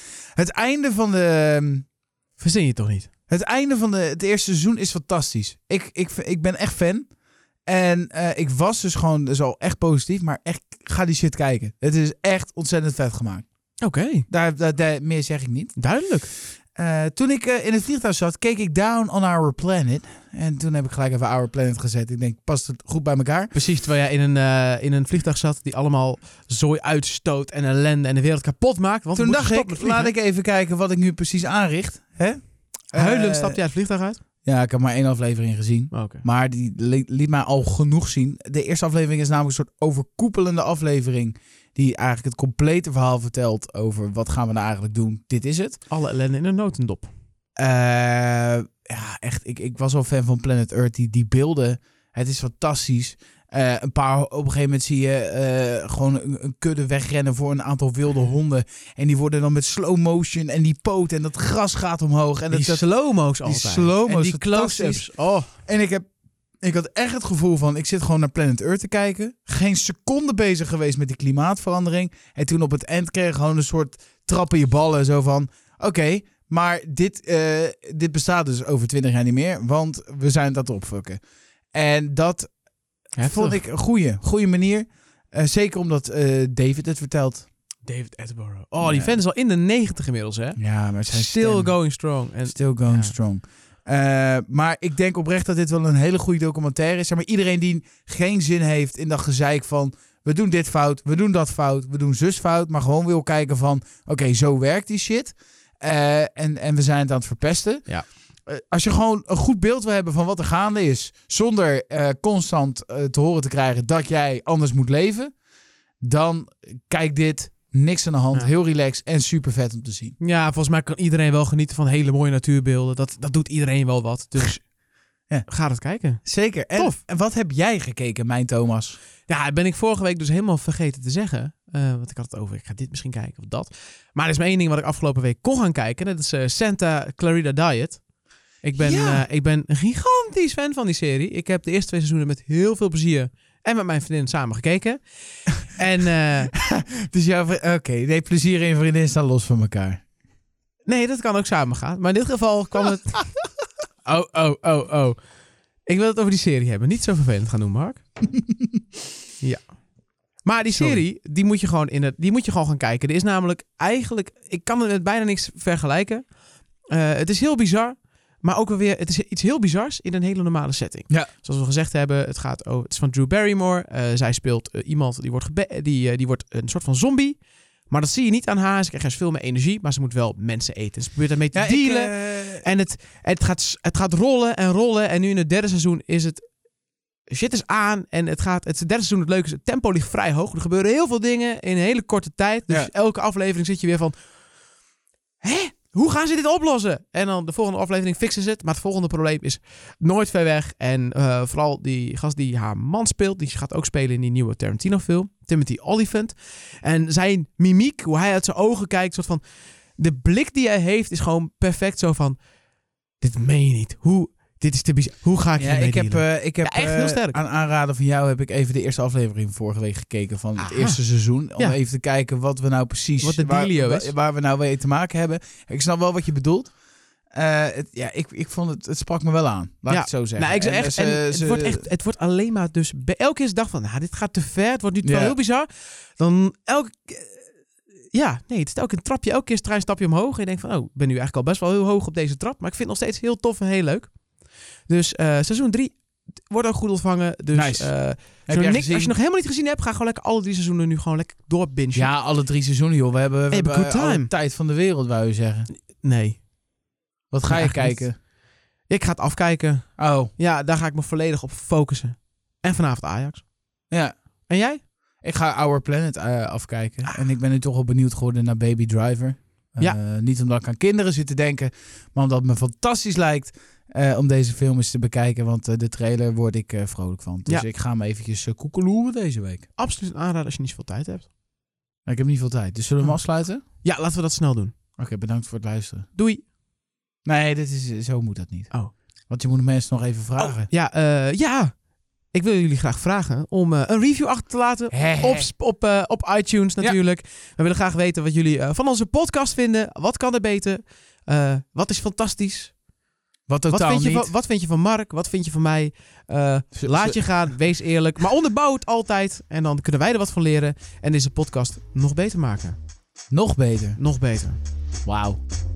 Het einde van de... ehm, Verzin je toch niet? Het einde van de, het eerste seizoen is fantastisch. Ik, ik, ik ben echt fan. En eh, ik was dus gewoon dus al echt positief. Maar echt, ga die shit kijken. Het is echt ontzettend vet gemaakt. Oké, Daar, daar, daar- meer zeg ik niet. duidelijk. Eh, toen ik eh, in het vliegtuig zat, keek ik Down on Our Planet. En toen heb ik gelijk even Our Planet gezet. Ik denk, past het goed bij elkaar? Precies, terwijl jij in een, eh, in een vliegtuig zat die allemaal zooi uitstoot en ellende en de wereld kapot maakt. Want we toen moeten dacht stoppen ik, met vliegen. laat ik even kijken wat ik nu precies aanricht. Hè? Huilend Eh, Oh, stapte jij het vliegtuig uit? Ja, ik heb maar één aflevering gezien. Oké. Maar die li- liet mij al genoeg zien. De eerste aflevering is namelijk een soort overkoepelende aflevering. Die eigenlijk het complete verhaal vertelt over wat gaan we nou eigenlijk doen. Dit is het. Alle ellende in een notendop. Eh, ja, echt. Ik, ik was al fan van Planet Earth. Die, die beelden. Het is fantastisch. Eh, een paar, op een gegeven moment zie je eh, gewoon een, een kudde wegrennen voor een aantal wilde honden. En die worden dan met slow motion en die poot en dat gras gaat omhoog. En En die dat, dat- slow-mo's die altijd. slow-mo's, En die fantastisch. close-ups. Oh, En ik, heb, ik had echt het gevoel van, ik zit gewoon naar Planet Earth te kijken. Geen seconde bezig geweest met die klimaatverandering. En toen op het eind kreeg ik gewoon een soort trap in je ballen. Zo van, oké, maar dit, eh, dit bestaat dus over twintig jaar niet meer. Want we zijn dat opfukken. En dat heftig. vond ik een goede, goede manier. Eh, zeker omdat eh, David het vertelt. David Attenborough. Oh, die Ja. vent is al in de 90 inmiddels, hè? Ja, maar zijn Still stem- going strong. En Still going Ja. strong. Eh, maar ik denk oprecht dat dit wel een hele goede documentaire is. Zeg maar iedereen die geen zin heeft in dat gezeik van... we doen dit fout, we doen dat fout, we doen zus fout... maar gewoon wil kijken van, oké, zo werkt die shit. Eh, en, en we zijn het aan het verpesten. Ja. Eh, als je gewoon een goed beeld wil hebben van wat er gaande is... zonder eh, constant eh, te horen te krijgen dat jij anders moet leven... dan kijk dit, niks aan de hand, Ja. heel relaxed en super vet om te zien. ja, volgens mij kan iedereen wel genieten van hele mooie natuurbeelden. Dat, dat doet iedereen wel wat. Dus Ja. ga dat kijken. Zeker. En, Tof. en wat heb jij gekeken, mijn Thomas? Ja, ben ik vorige week dus helemaal vergeten te zeggen. Eh, want ik had het over, ik ga dit misschien kijken of dat. Maar er is maar één ding wat ik afgelopen week kon gaan kijken. Dat is eh, Santa Clarita Diet. Ik ben, Ja. eh, ik ben een gigantisch fan van die serie. Ik heb de eerste twee seizoenen met heel veel plezier en met mijn vriendin samen gekeken. en eh, Dus jouw vri- Oké, nee, plezier en vriendin staan los van elkaar. nee, dat kan ook samen gaan. Maar in dit geval kwam het... oh, oh, oh, oh. Ik wil het over die serie hebben. Niet zo vervelend gaan doen, Mark. Maar die Sorry. serie, die moet, je gewoon in het, die moet je gewoon gaan kijken. Er is namelijk eigenlijk... Ik kan het met bijna niks vergelijken. Eh, het is heel bizar. Maar ook wel weer, het is iets heel bizars in een hele normale setting. Ja. Zoals we gezegd hebben, het, gaat over, het is van Drew Barrymore. Eh, zij speelt eh, iemand die wordt, gebe- die, eh, die wordt een soort van zombie. Maar dat zie je niet aan haar. Ze krijgt juist veel meer energie, maar ze moet wel mensen eten. Ze probeert daarmee te dealen. eh, En het, het, gaat, s- het gaat rollen en rollen. En nu in het derde seizoen is het. Shit is aan. En het gaat. Het derde seizoen, het leuke is. Het tempo ligt vrij hoog. Er gebeuren heel veel dingen in een hele korte tijd. Dus Ja. elke aflevering zit je weer van. Hè? Hoe gaan ze dit oplossen? En dan de volgende aflevering fixen ze het. Maar het volgende probleem is nooit ver weg. En eh, vooral die gast die haar man speelt. Die gaat ook spelen in die nieuwe Tarantino film. Timothy Olyphant. En zijn mimiek, hoe hij uit zijn ogen kijkt. Soort van, de blik die hij heeft is gewoon perfect. Zo van, dit meen je niet. Hoe, dit is te bizar. Hoe ga ik Ja, hiermee ik heb, dealen? eh, ik heb Ja, echt heel eh, sterk. aan aanraden van jou heb ik even de eerste aflevering vorige week gekeken van Aha. het eerste seizoen. Om Ah. Ja. even te kijken wat we nou precies Wat de dealio waar, is. wa- waar we nou mee te maken hebben. Ik snap wel wat je bedoelt. Eh, het, ja, ik, ik vond het, het sprak me wel aan. Ja. Laat ik het zo zeggen. Nou, ik zeg En eh, echt, ze- en het, ze- wordt echt, het wordt alleen maar dus... Bij elke keer is de dag van, nou, dit gaat te ver. Het wordt nu wel Ja. heel bizar. Dan elke... eh, Ja, nee, het is elke keer een trapje. Elke keer is het trein een stapje omhoog. En je denkt van, oh, ik ben nu eigenlijk al best wel heel hoog op deze trap. Maar ik vind het nog steeds heel tof en heel leuk. Dus eh, seizoen 3 wordt ook goed ontvangen. Dus Nice. eh, Heb zo jij niks- als je gezien? nog helemaal niet gezien hebt, ga gewoon lekker alle drie seizoenen nu gewoon lekker doorbingen. Ja, alle drie seizoenen, joh. We hebben, we Hey, but hebben good alle time. tijd van de wereld, wou je zeggen. Nee. Wat ga Ja, je echt niet. kijken? Ik ga het afkijken. Oh, Ja, daar ga ik me volledig op focussen. En vanavond Ajax. ja. En jij? Ik ga Our Planet eh, afkijken. Ah. En ik ben nu toch wel benieuwd geworden naar Baby Driver. Eh, niet omdat ik aan kinderen zit te denken, maar omdat het me fantastisch lijkt eh, om deze film eens te bekijken. Want eh, de trailer word ik eh, vrolijk van. Dus Ja. ik ga hem eventjes eh, koekeloeren deze week. Absoluut een aanrader als je niet zoveel tijd hebt. Ik heb niet veel tijd, dus zullen we hem Oh. afsluiten? Ja, laten we dat snel doen. Oké, bedankt voor het luisteren. Doei. Nee, dit is, eh, zo moet dat niet. Oh. Want je moet de mensen nog even vragen. Oh, ja, eh, ja, ik wil jullie graag vragen om eh, een review achter te laten. Hè, hè. Op, sp- op, eh, op iTunes natuurlijk. We willen graag weten wat jullie eh, van onze podcast vinden. Wat kan er beter? Eh, wat is fantastisch? Wat Wat totaal vind, je niet. van, wat vind je van Mark? Wat vind je van mij? Eh, Z- laat z- je gaan, wees eerlijk. Maar onderbouw het altijd. En dan kunnen wij er wat van leren. En deze podcast nog beter maken. Nog beter. Nog beter. Wauw.